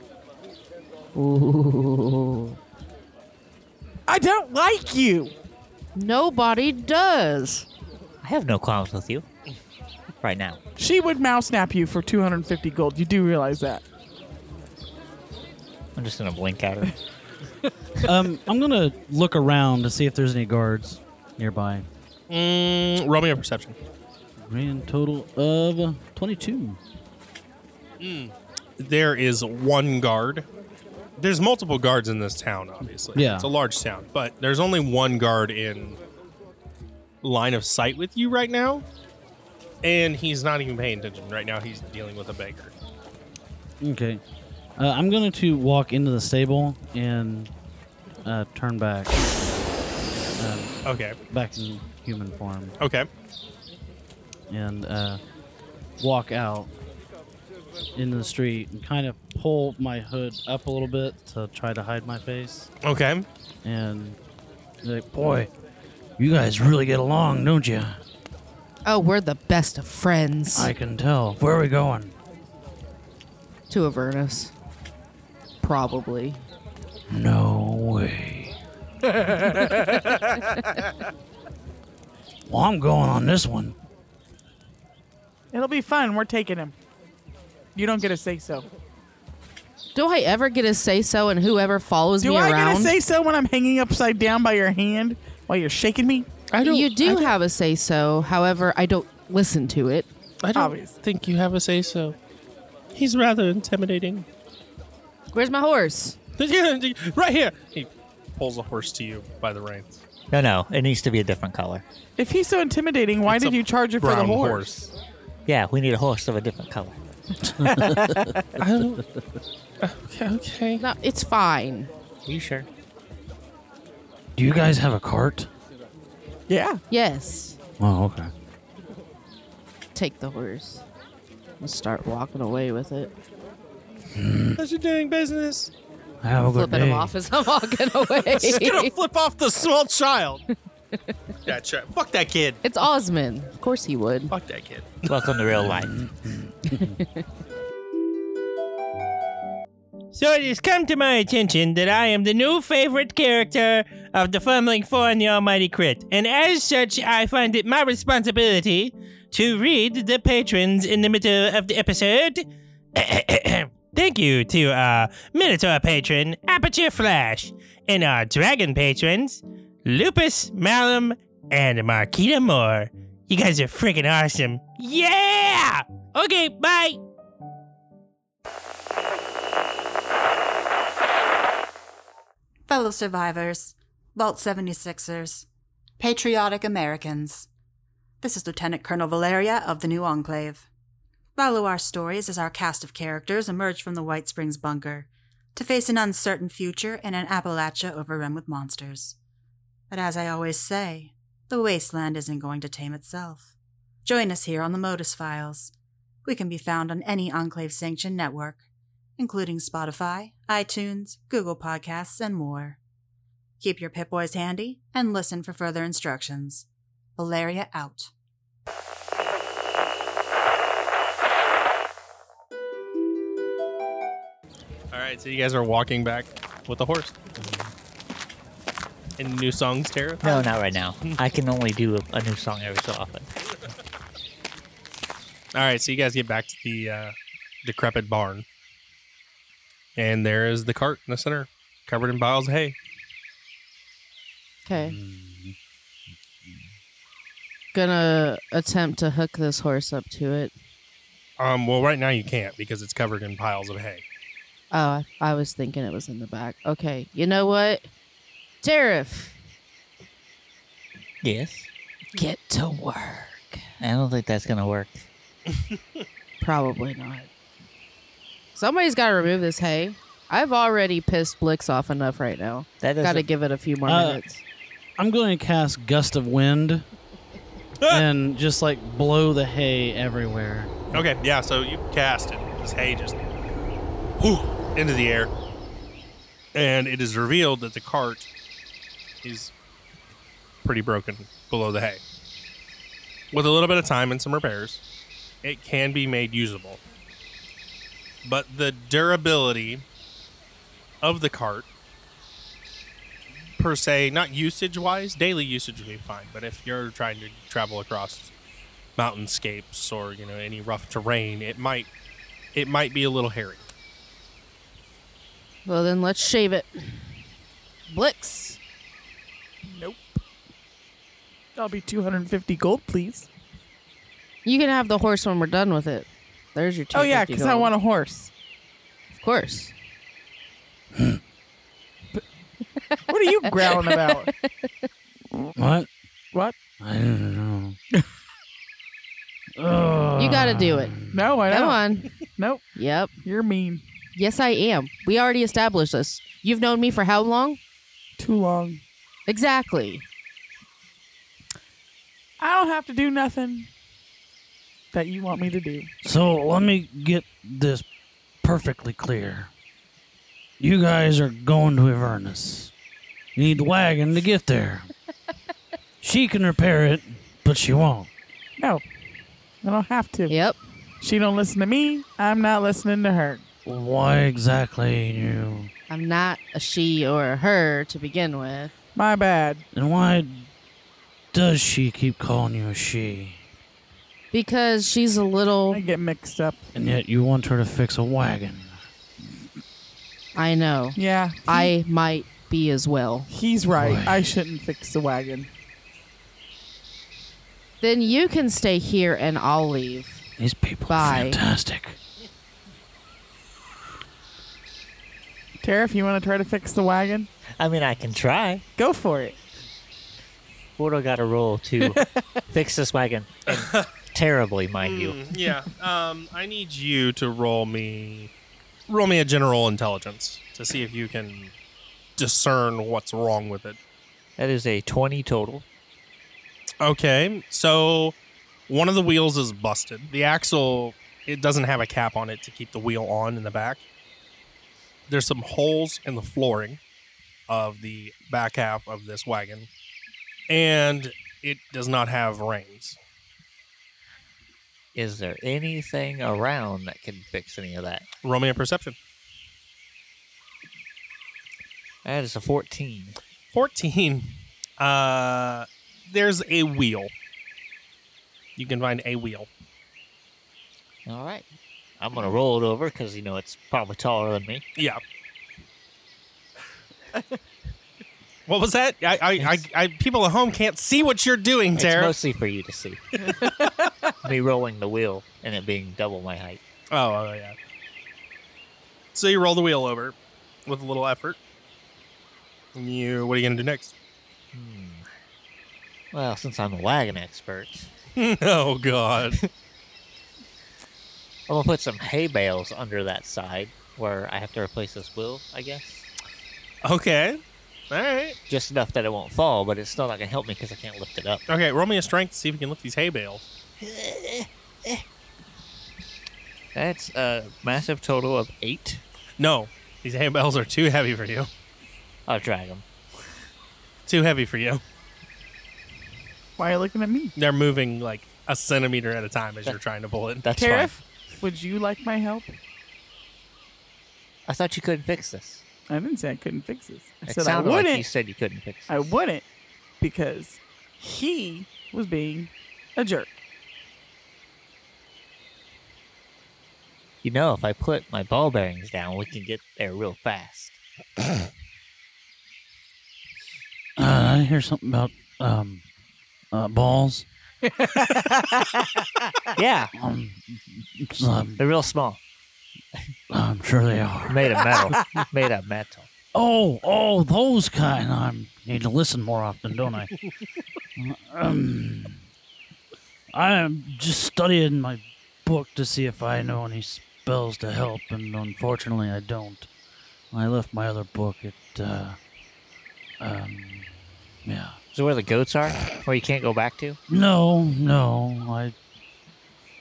Ooh. I don't like you. Nobody does. I have no qualms with you. Right now. She would mouse snap you for 250 gold. You do realize that. I'm just gonna blink at her. um, I'm gonna look around to see if there's any guards nearby. Mm, roll me a perception. Grand total of uh, 22. There is one guard. There's multiple guards in this town, obviously. Yeah. It's a large town, but there's only one guard in line of sight with you right now. And he's not even paying attention. Right now, he's dealing with a beggar. Okay, uh, I'm going to walk into the stable and uh, turn back, um, Okay. back in human form, Okay. and uh, walk out into the street and kind of pull my hood up a little bit to try to hide my face. Okay. and be like, boy, You guys really get along, don't you? Oh, we're the best of friends. I can tell. Where are we going? to Avernus. Probably. No way. well, I'm going on this one. It'll be fun. We're taking him. You don't get to say so. Do I ever get a say so and whoever follows Do me I around? get to say so when I'm hanging upside down by your hand while you're shaking me? I don't. you do have a say so. However, I don't listen to it. I don't Obvious. think you have a say so. He's rather intimidating. Where's my horse? Right here. He pulls a horse to you by the reins. No, no, it needs to be a different color. If he's so intimidating, why It's did a you charge it for the brown horse? Yeah, we need a horse of a different color. I don't. Okay, okay. No, it's fine. Are you sure? Do you guys have a cart? Yeah. Yes. Oh, okay. Take the horse. I'll start walking away with it. How's you doing business? Have a good Flipping day. him off as I'm walking away. She's gonna flip off the small child. That's right. Fuck that kid. it's Osman. Of course he would. Fuck that kid. Welcome to real life. So it has come to my attention that I am the new favorite character of the Fumbling Four and the Almighty Crit, and as such, I find it my responsibility to read the patrons in the middle of the episode. Thank you to our Minotaur patron, Aperture Flash, and our Dragon patrons, Lupus, Malum, and Marquita Moore. You guys are freaking awesome. Yeah! Okay, bye! fellow survivors, Vault 76ers, patriotic Americans. This is Lieutenant Colonel Valeria of the New Enclave. Follow our stories as our cast of characters emerge from the White Springs bunker to face an uncertain future in an Appalachia overrun with monsters. But as I always say, the wasteland isn't going to tame itself. Join us here on the Modus Files. We can be found on any Enclave sanctioned network including Spotify, iTunes, Google Podcasts, and more. Keep your Pip Boys handy and listen for further instructions. Valeria out. All right, so you guys are walking back with the horse. Any new songs, Tara? No, not right now. I can only do a, a new song every so often. All right, so you guys get back to the uh, decrepit barn, and there is the cart in the center, covered in piles of hay. Okay. Gonna attempt to hook this horse up to it. Um, well, right now you can't because it's covered in piles of hay. Oh, I, I was thinking it was in the back. Okay. You know what? Tariff, Yes? get to work. I don't think that's going to work. Probably not. Somebody's got to remove this hay. I've already pissed Blix off enough right now. That doesn't. Got to give it a few more Uh, minutes. I'm going to cast Gust of Wind and just like blow the hay everywhere. Okay, yeah, so you cast it. This hay just whew, into the air. And it is revealed that the cart is pretty broken below the hay. With a little bit of time and some repairs, it can be made usable. But the durability of the cart, per se, not usage wise, daily usage would be fine. But if you're trying to travel across mountainscapes or you know any rough terrain, it might it might be a little hairy. well, then let's shave it. Blix, That'll be 250 gold, please. you can have the horse when we're done with it. There's your two. Oh, yeah, because I want a horse. Of course. What are you growling about? What? What? I don't know. Ugh. You got to do it. No, I don't. Come on. Nope, Yep. you're mean. Yes, I am. We already established this. You've known me for how long? Too long. Exactly. I don't have to do nothing that you want me to do. So let me get this perfectly clear. You guys are going to Avernus. You need the wagon to get there. She can repair it, but she won't. No, I don't have to. Yep. She don't listen to me. I'm not listening to her. Why exactly you? I'm not a she or a her to begin with. My bad. And why does she keep calling you a she? Because she's a little. I get mixed up. And yet you want her to fix a wagon. I know. Yeah, I might be as well. he's right. Boy. I shouldn't fix the wagon. Then you can stay here and I'll leave. These people are Bye. fantastic. Tara, if you want to try to fix the wagon, I mean, I can try. go for it. Bordo got a roll to fix this wagon. And terribly, mind you. Mm, yeah. Um, I need you to roll me, roll me a general intelligence to see if you can discern what's wrong with it. That is a 20 total. Okay, so one of the wheels is busted. The axle it doesn't have a cap on it to keep the wheel on in the back. There's some holes in the flooring of the back half of this wagon, and it does not have reins. Is there anything around that can fix any of that? Roll me a perception. That is a 14. 14 uh there's a wheel you can find a wheel All right. I'm going to roll it over because, you know, it's probably taller than me. yeah what was that I, I i i people at home can't see what you're doing It's tara mostly for you to see. me rolling the wheel and it being double my height. oh oh, yeah so you roll the wheel over with a little effort you what are you gonna do next Hmm. Well, since I'm a wagon expert, oh god I'm going to put some hay bales under that side where I have to replace this wheel, I guess. okay all right Just enough that it won't fall, but it's still not going to help me because I can't lift it up. okay roll me a strength to see if you can lift these hay bales That's a massive total of eight. no these hay bales are too heavy for you I'll drag them. too heavy for you Why are you looking at me? they're moving like a centimeter at a time as you're trying to pull it. That's fine. Tariff, would you like my help? I thought you couldn't fix this. I didn't say I couldn't fix this. I It said I sounded wouldn't. like you said you couldn't fix. I this. wouldn't because he was being a jerk. You know, if I put my ball bearings down, we can get there real fast. Uh, I hear something about um, uh, balls. yeah, Um, um, they're real small, I'm sure they are. made of metal, made of metal. Oh, oh, those kind. I need to listen more often, don't I? um, I'm just studying my book to see if I know any spells to help, and unfortunately, I don't. I left my other book at, uh, um, yeah. Is it where the goats are, where you can't go back to? No, no, I.